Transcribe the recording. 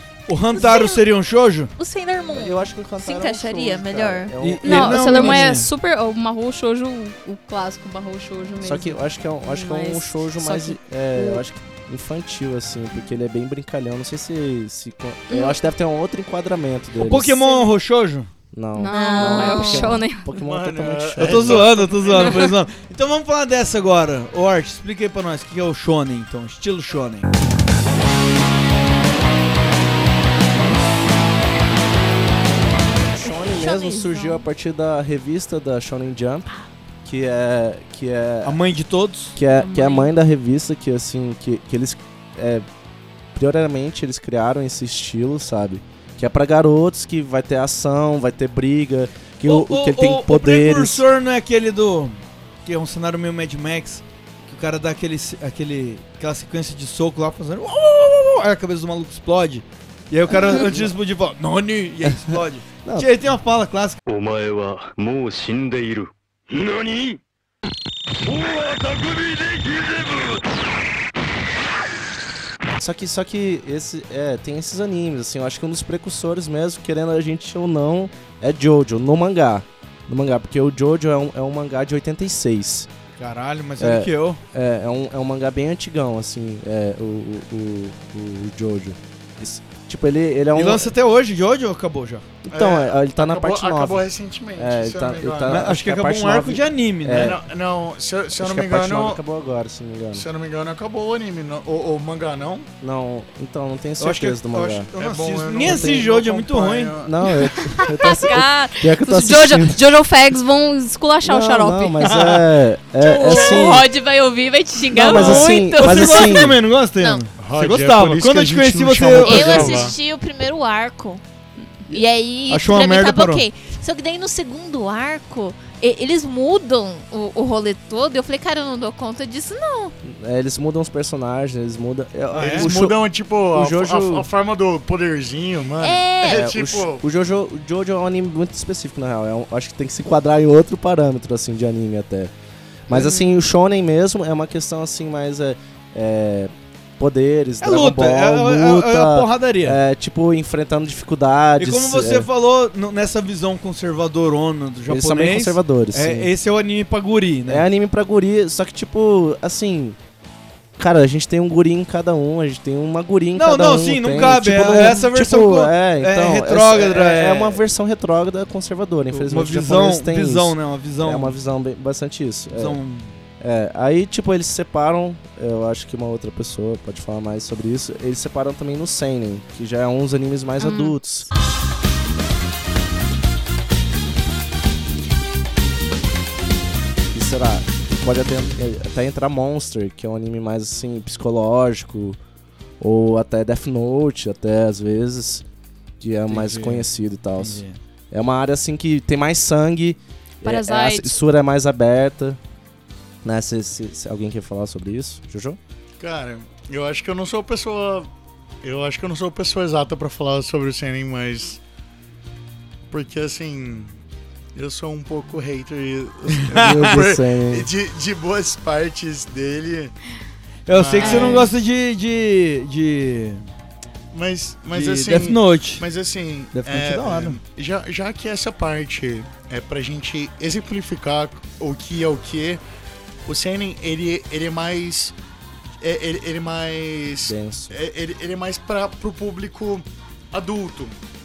O Hantaro seria um shoujo? o Sailor Moon. Eu acho que o Kantaro Se é um encaixaria shoujo, cara. melhor? É um- E- é- Ele não Não, é o um Sailor Moon é menininho. super. O Mahou Shoujo, o clássico Mahou Shoujo mesmo. Só que eu acho que é um, acho que é um Mas- shoujo só mais que- é, eu acho que infantil, assim, porque ele é bem brincalhão. Não sei se. se co- Hum. eu acho que deve ter um outro enquadramento dele. O Pokémon é um roxojo? Não. Não, é o Não. Shonen. Pokémon é Mano, totalmente é- shoujo. Eu tô zoando, eu tô zoando, por exemplo. Então vamos falar dessa agora. Ô, Art, explica aí pra nós o que é o shonen, então. Estilo shonen. Shonen mesmo Shonenzão. surgiu a partir da revista da Shonen Jump, que é que é A mãe de todos? que é, A que é a mãe. mãe da revista que assim que, que eles é, prioriamente eles criaram esse estilo, sabe? Que é pra garotos que vai ter ação, vai ter briga, que o, o que ele tem O poderes. precursor não é aquele do... Que é um cenário meio Mad Max. Que o cara dá aquele, aquele, aquela sequência de soco lá, fazendo... "Uau, uau, uau", Aí a cabeça do maluco explode. E aí o cara, antes de explodir, fala... Noni! E aí explode. Não. Tinha- Tem uma fala clássica. お前はもう死んでいる。何おわたくびできれば Só que só que esse é, tem esses animes assim, eu acho que um dos precursores mesmo, querendo a gente ou não, é Jojo no mangá. No mangá, porque o Jojo é um, é um mangá de 86. Caralho, mas olha É. que eu. É, é um, é um mangá bem antigão, assim, é, o, o, o, o Jojo. Esse- tipo, ele, ele é um. E lança até hoje, Jojo ou acabou já? Então, é, ele tá na acabou, parte nova. acabou recentemente, É, se eu não tá- me engano. tá- Mas acho, acho que que a acabou parte um arco nove- de anime, né? É. Não, não, se, eu- se eu Acho não me que a parte nova engano. acabou agora, se não me engano. Se eu não me engano, acabou o anime, não, ou, ou o mangá não. Não, então, não tenho Eu acho que certeza do eu mangá. acho- eu não É assisto. bom, eu não Nem tenho- assisto não Jojo, é muito ruim. acompanho. Não, eu, eu tô assi- Cara, Pior que eu tô os Tá assistindo. Jojo, Jojo Fags vão esculachar o Não, xarope. Não, mas é. É, é O assim. Rod vai ouvir e vai te xingar Não, mas assim- muito. mas Então, você assim- gosta também, não gosta? Ian? Não. Rod, Você é gostava. por isso Quando que eu te gente conheci, não você- assim, chama pra Eu Eu gravar. assisti o primeiro arco. E aí, Achou pra uma mim merda, tava parou. ok. Só que daí no segundo arco, e- eles mudam o, o rolê todo. E eu falei, cara, eu não dou conta disso, não. é, eles mudam os personagens, eles mudam. é, Eles o Jo- mudam, tipo, a, Jojo- a- a forma do poderzinho, mano. É, É, o tipo. Jo- o, Jojo, o Jojo é um anime muito específico, na real. É um- acho que tem que se enquadrar em outro parâmetro, assim, de anime até. Uhum. Mas, assim, o shonen mesmo é uma questão, assim, mais... É, é, poderes, É Dragon luta, Ball, é, é- é- luta... é a porradaria. é, tipo, enfrentando e dificuldades. como você é, falou no- nessa visão conservadorona do Eles são bem japonês, conservadores, é, sim. esse é o anime pra guri, É né? anime pra guri, só que, tipo, assim... Cara, a gente tem um guri em cada um, a gente tem uma guri em Não, cada um. não, sim, não tem- cabe, é- é essa versão tipo, co- é, é então, essa- retrógrada, É, é é- uma versão retrógrada conservadora, uma É, infelizmente. os visão, japoneses têm visão, isso. né? Uma visão. É uma visão bem- bastante isso. é. visão- É, aí, tipo, eles separam. Eu acho que uma outra pessoa pode falar mais sobre isso. Eles separam também no Seinen, que já é uns animes mais Hum. adultos. E será? Pode até, é, até entrar Monster, que é um anime mais assim, psicológico. Ou até Death Note, até às vezes. Que é mais Entendi. conhecido e tal. Entendi. É uma área assim que tem mais sangue, é- Parasite. é, a censura é mais aberta. Né, se, se- se alguém quer falar sobre isso, Jojo? Cara, eu acho que eu não sou a pessoa. Eu acho que eu não sou a pessoa exata pra falar sobre o Senin, mas. Porque assim. Eu sou um pouco hater e- Deus do céu, e hein? de, de boas partes dele. É. Eu sei que você não Mas- gosta de. de. de, Mas, mas de assim. Death Note. Mas assim. Deve ter sido da hora. Já, já que essa parte é pra gente exemplificar o que é o que, o Senin, ele, ele é mais. é- Ele, ele é mais. Denso. é- Ele, ele é mais pra, pro público adulto.